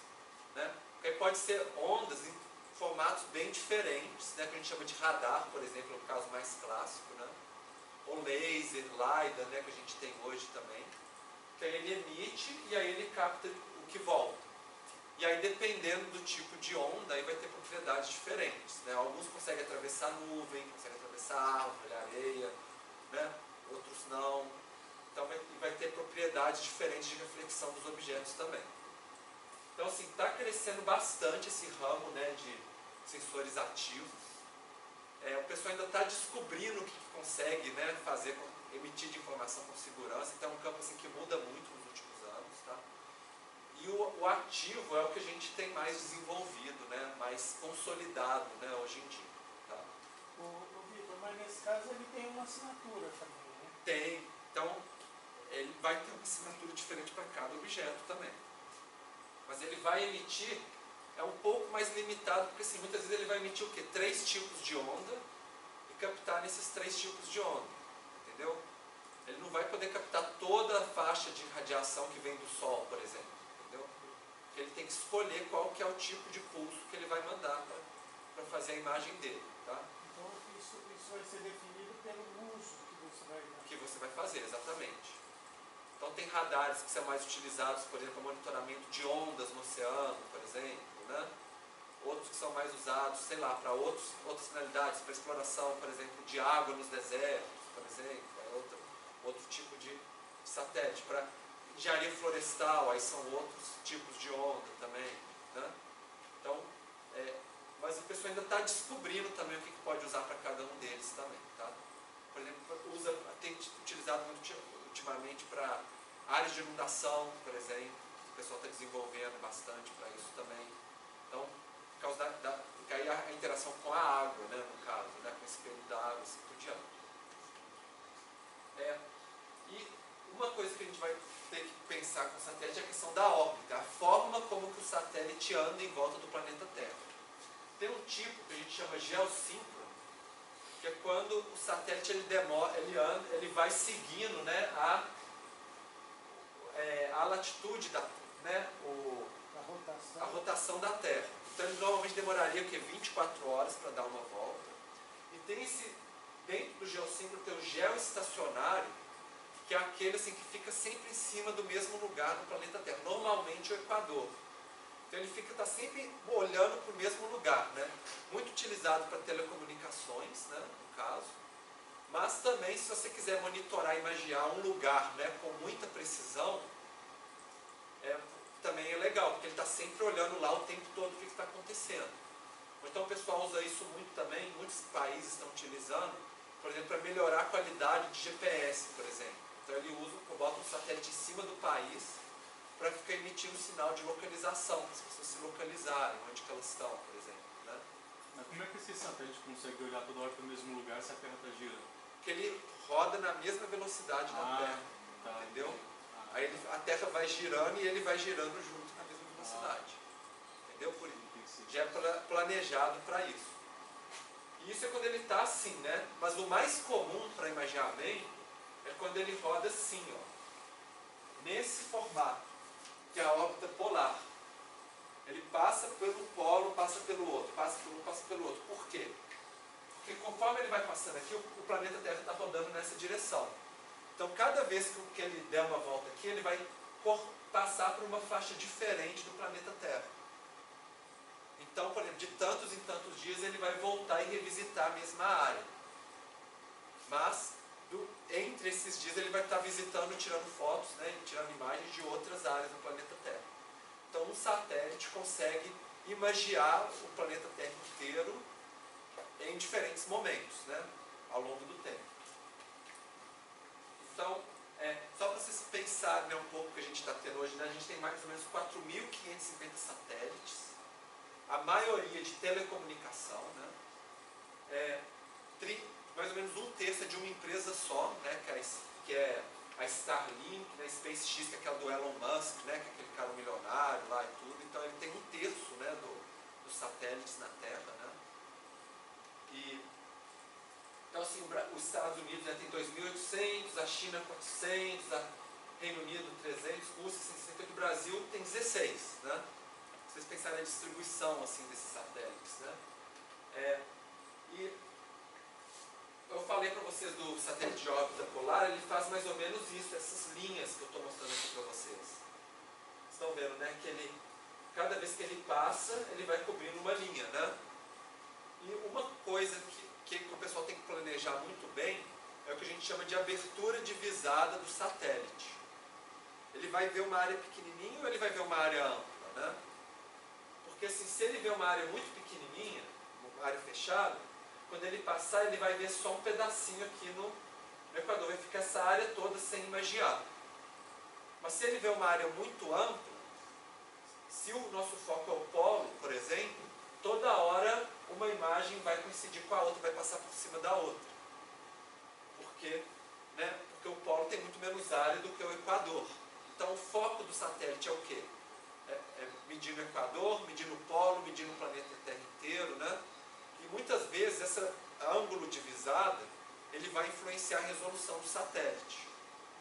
Né? Porque pode ser ondas em formatos bem diferentes, né? que a gente chama de radar, por exemplo, é o caso mais clássico. Né? Ou laser, LiDAR, né? que a gente tem hoje também. Que aí ele emite e aí ele capta o que volta. E aí, dependendo do tipo de onda, aí vai ter propriedades diferentes. Né? Alguns conseguem atravessar nuvem, conseguem atravessar árvore, areia, né? outros não. Então, vai, vai ter propriedades diferentes de reflexão dos objetos também. Então, assim, está crescendo bastante esse ramo né, de sensores ativos. É, o pessoal ainda está descobrindo o que, que consegue né, fazer, com, emitir de informação com segurança. Então, é um campo assim, que muda muito nos últimos anos. Tá? E o, o ativo é o que a gente tem mais desenvolvido, né? mais consolidado né? hoje em dia. Tá? O, o Vitor, mas nesse caso ele tem uma assinatura também, né? Tem, então ele vai ter uma assinatura diferente para cada objeto também. Mas ele vai emitir, é um pouco mais limitado, porque assim, muitas vezes ele vai emitir o quê? Três tipos de onda e captar nesses três tipos de onda. Entendeu? Ele não vai poder captar toda a faixa de radiação que vem do Sol, por exemplo. Entendeu? Ele tem que escolher qual que é o tipo de pulso que ele vai mandar para fazer a imagem dele. Tá? Então isso, isso vai ser definido pelo uso que você vai dar. que você vai fazer, exatamente. Então tem radares que são mais utilizados, por exemplo, para monitoramento de ondas no oceano, por exemplo, né? Outros que são mais usados, sei lá, para outros, outras finalidades, para exploração, por exemplo, de água nos desertos, por exemplo, é outro, outro tipo de satélite. Para engenharia florestal, aí são outros tipos de onda também, né? Então, é, mas o pessoal ainda está descobrindo também o que, que pode usar para cada um deles também, tá? Por exemplo, usa, tem utilizado muito ultimamente para áreas de inundação, por exemplo, o pessoal está desenvolvendo bastante para isso também. Então, por causa da, da porque aí a, interação com a água, né, no caso, né, com esse espelho d'água, assim por diante. É, e uma coisa que a gente vai ter que pensar com o satélite é a questão da órbita, a forma como que o satélite anda em volta do planeta Terra. Tem um tipo que a gente chama geossíncrono, que é quando o satélite ele demora, ele anda, ele vai seguindo, né, a, é, a latitude da, né, o, A rotação. a rotação da Terra. Então ele normalmente demoraria o quê? 24 horas para dar uma volta. E tem esse, dentro do geossíncrono tem o geoestacionário, que é aquele assim, que fica sempre em cima do mesmo lugar no planeta Terra, normalmente o Equador. Então ele fica tá sempre olhando para o mesmo lugar, né? Muito utilizado para telecomunicações, né, no caso. Mas também se você quiser monitorar imaginar um lugar, né, com muita precisão, é, também é legal, porque ele está sempre olhando lá o tempo todo o que está acontecendo. Então o pessoal usa isso muito também, muitos países estão utilizando, por exemplo, para melhorar a qualidade de GPS, por exemplo. Então ele usa, bota um satélite em cima do país para ficar emitindo sinal de localização, para as pessoas se localizarem, onde elas estão, por exemplo. Né? Mas como é que esse satélite consegue olhar toda hora para o mesmo lugar se a Terra está girando? Porque ele roda na mesma velocidade da Ah, Terra, tá. entendeu? Ah, Aí ele- a Terra vai girando e ele vai girando junto na mesma velocidade. Entendeu? Por isso. Já é pla- planejado para isso. Isso é quando ele está assim, né? Mas o mais comum para imaginar bem é quando ele roda assim, ó. Nesse formato, que é a órbita polar. Ele passa pelo polo, passa pelo outro, passa pelo um, passa pelo outro. Por quê? Porque conforme ele vai passando aqui, o, planeta Terra está rodando nessa direção. Então, cada vez que, ele der uma volta aqui, ele vai passar por uma faixa diferente do planeta Terra. Então, por exemplo, de tantos em tantos dias ele vai voltar e revisitar a mesma área. Mas, do- entre esses dias ele vai estar visitando, tirando fotos, né, tirando imagens de outras áreas do planeta Terra. Então, um satélite consegue imagiar o planeta Terra inteiro em diferentes momentos, né, ao longo do tempo. Então, é, só para vocês pensarem né, um pouco o que a gente está tendo hoje, né, a gente tem mais ou menos 4.550 satélites, a maioria de telecomunicação, né, é, tri- mais ou menos um terço é de uma empresa só, né, que, é, que é a Starlink, né, SpaceX, que é aquela do Elon Musk, né, que é aquele cara milionário lá e tudo, então ele tem um terço né, do- dos satélites na Terra. Né, e então, assim, os Estados Unidos né, tem 2.800, a China 400, a Reino Unido 300, Rússia 168, o Brasil tem 16, né? Vocês pensarem na distribuição, assim, desses satélites, né? É, e eu falei para vocês do satélite de órbita polar, ele faz mais ou menos isso, essas linhas que eu estou mostrando aqui para vocês. Estão vendo, né? Que ele, cada vez que ele passa, ele vai cobrindo uma linha, né? E uma coisa que, que o pessoal tem que planejar muito bem é o que a gente chama de abertura divisada do satélite. Ele vai ver uma área pequenininha ou ele vai ver uma área ampla, né? Porque assim, se ele ver uma área muito pequenininha, uma área fechada, quando ele passar, ele vai ver só um pedacinho aqui no, Equador, vai ficar essa área toda sem imagiar. Mas se ele ver uma área muito ampla, se o nosso foco é o polo, por exemplo, toda hora uma imagem vai coincidir com a outra, vai passar por cima da outra. Porque, né, porque o polo tem muito menos área do que o Equador. Então o foco do satélite é o quê? É, medindo o Equador, medindo o polo, medindo o planeta Terra inteiro, né? E muitas vezes esse ângulo divisado ele vai influenciar a resolução do satélite.